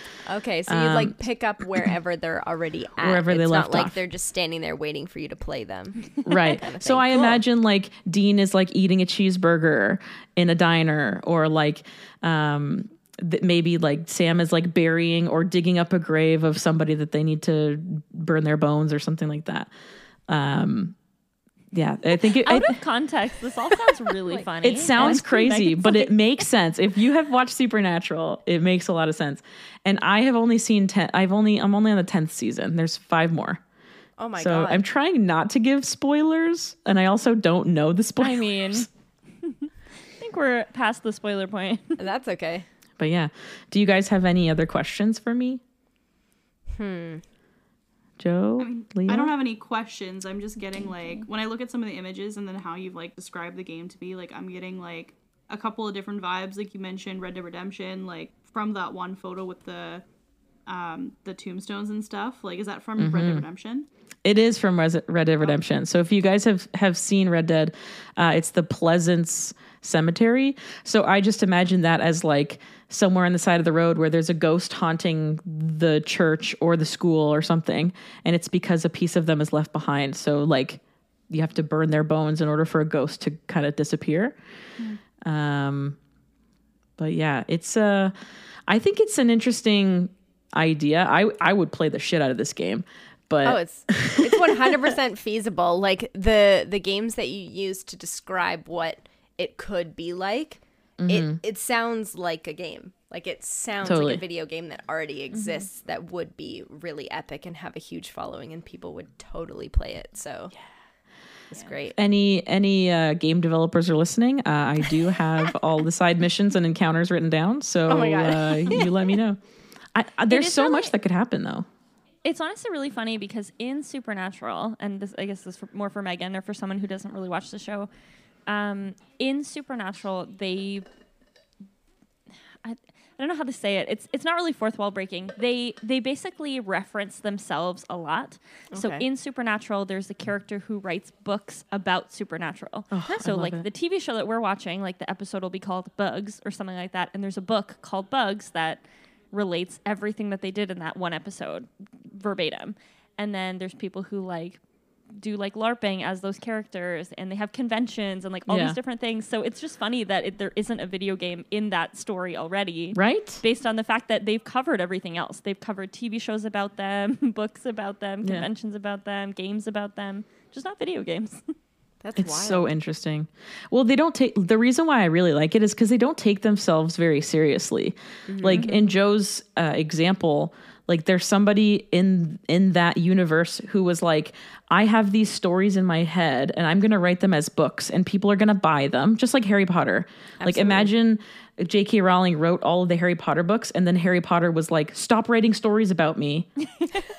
Okay, so you'd like pick up wherever they're already at. Um, Wherever they left not like off. they're just standing there waiting for you to play them. Right. so I imagine like Dean is like eating a cheeseburger in a diner or like um th- maybe like Sam is like burying or digging up a grave of somebody that they need to burn their bones or something like that. Um yeah, I think it, I, Out of context, this all sounds really funny. it sounds and crazy, Megan's but like, it makes sense. If you have watched Supernatural, it makes a lot of sense. And I have only seen 10 I've only I'm only on the 10th season. There's 5 more. Oh my so god. So I'm trying not to give spoilers and I also don't know the spoilers. I mean, I think we're past the spoiler point. That's okay. But yeah, do you guys have any other questions for me? Hmm. Joe, Leah? I don't have any questions. I'm just getting like when I look at some of the images and then how you've like described the game to me, like I'm getting like a couple of different vibes. Like you mentioned Red Dead Redemption, like from that one photo with the um the tombstones and stuff. Like is that from Red Mm-hmm. Dead Redemption? It is from Res- Red Dead Redemption. So if you guys have have seen Red Dead, uh, it's the Pleasance Cemetery. So I just imagine that as like somewhere on the side of the road where there's a ghost haunting the church or the school or something, and it's because a piece of them is left behind. So like you have to burn their bones in order for a ghost to kind of disappear. Um, but yeah, it's uh, I think it's an interesting idea. I I would play the shit out of this game. But Oh, it's it's 100% feasible. Like the the games that you use to describe what it could be like, it it sounds like a game. Like it sounds Mm-hmm. Totally. like a video game that already exists that would be really epic and have a huge following and people would totally play it. So yeah. It's great. any any uh, game developers are listening, uh, I do have all the side missions and encounters written down. So Oh uh, you let me know. I, I, there's so really- much that could happen though. It's honestly really funny because in Supernatural, and this I guess this is for, more for Megan or for someone who doesn't really watch the show. Um, in Supernatural, they I, I don't know how to say it. It's it's not really fourth wall breaking. They they basically reference themselves a lot. So in Supernatural, there's a character who writes books about Supernatural. so like it. the TV show that we're watching, like the episode will be called Bugs or something like that, and there's a book called Bugs that relates everything that they did in that one episode verbatim. And then there's people who like do like LARPing as those characters, and they have conventions and like all Yeah. these different things. So it's just funny that it, there isn't a video game in that story already, Right? based on the fact that they've covered everything else. They've covered TV shows about them, books about them, Yeah. conventions about them, games about them, just not video games. That's It's wild. so interesting. Well, they don't take the reason why I really like it is because they don't take themselves very seriously. Like in Joe's uh, example, like there's somebody in in that universe who was like, I have these stories in my head and I'm gonna write them as books and people are gonna buy them, just like Harry Potter. Like imagine J.K. Rowling wrote all of the Harry Potter books and then Harry Potter was like, stop writing stories about me.